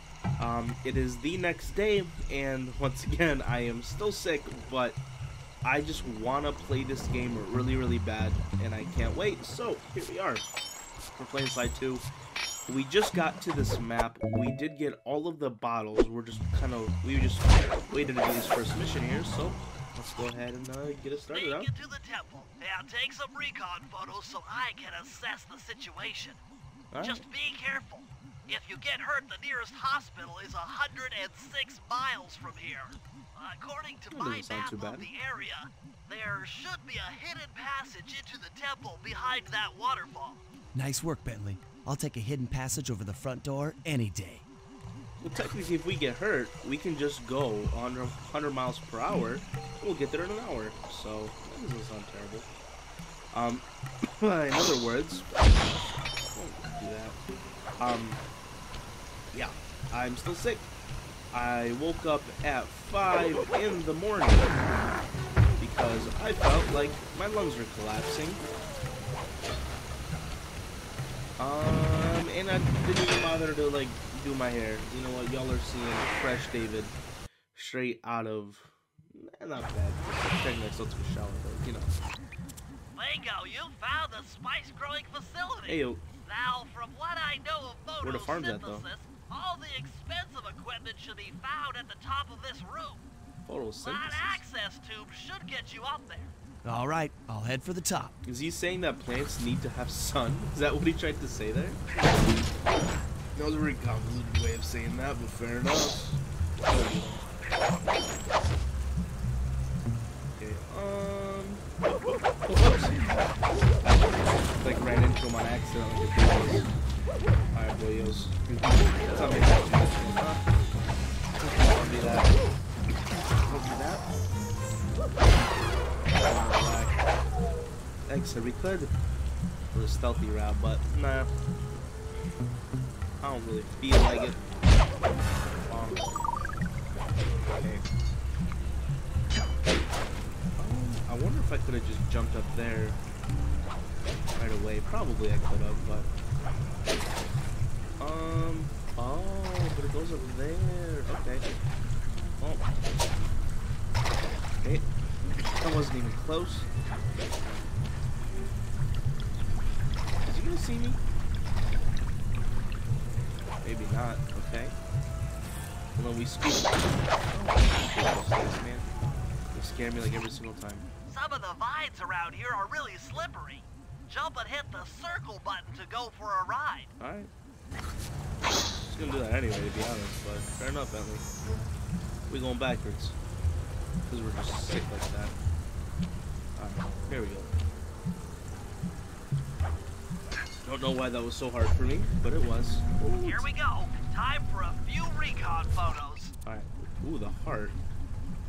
Um, it is the next day, and once again, I am still sick, but I just want to play this game really, really bad, and I can't wait. So, here we are. We're playing Sly 2. We just got to this map. We did get all of the bottles. We're just kind of, we just waited to do this first mission here, so let's go ahead and uh, get it started out. into the temple. Now take some recon photos so I can assess the situation. Alright. Just be careful. If you get hurt, the nearest hospital is 106 miles from here. According to That my map of the area, there should be a hidden passage into the temple behind that waterfall. Nice work, Bentley. I'll take a hidden passage over the front door any day. Well, technically, if we get hurt, we can just go under 100 miles per hour. and We'll get there in an hour. So that doesn't sound terrible. Um, in other words, won't do that. Um, yeah, I'm still sick. I woke up at five in the morning because I felt like my lungs were collapsing. Um, and I didn't even bother to like do my hair. You know what? Y'all are seeing fresh David straight out of eh, not bad. I still took a shower, but you know. Bingo, you found the spice growing facility. Hey yo, Now, from what I know of Where the farm's at, though? photosynthesis, all the expensive equipment should be found at the top of this room. Photosynthesis? That access tube should get you up there. All right, I'll head for the top. Is he saying that plants need to have sun? Is that what he tried to say there? That was a very convoluted way of saying that, but fair enough. Ran into him on accident we could for a stealthy route, but nah. I don't really feel like it. Um, okay. Um, I wonder if I could have just jumped up there right away. Probably I could have, but. Um. Oh, but it goes up there. Okay. Oh. Okay. That wasn't even close. Is he gonna see me? Maybe not. Okay. And then we speak. Oh, man. They scare me like every single time. Some of the vines around here are really slippery. Jump and hit the circle button to go for a ride. Alright. Just gonna do that anyway, to be honest, but fair enough, Bentley. We going backwards. Because we're just sick like that. Alright, here we go. Don't know why that was so hard for me, but it was. Here we go. Time for a few recon photos. Alright. Ooh, the heart.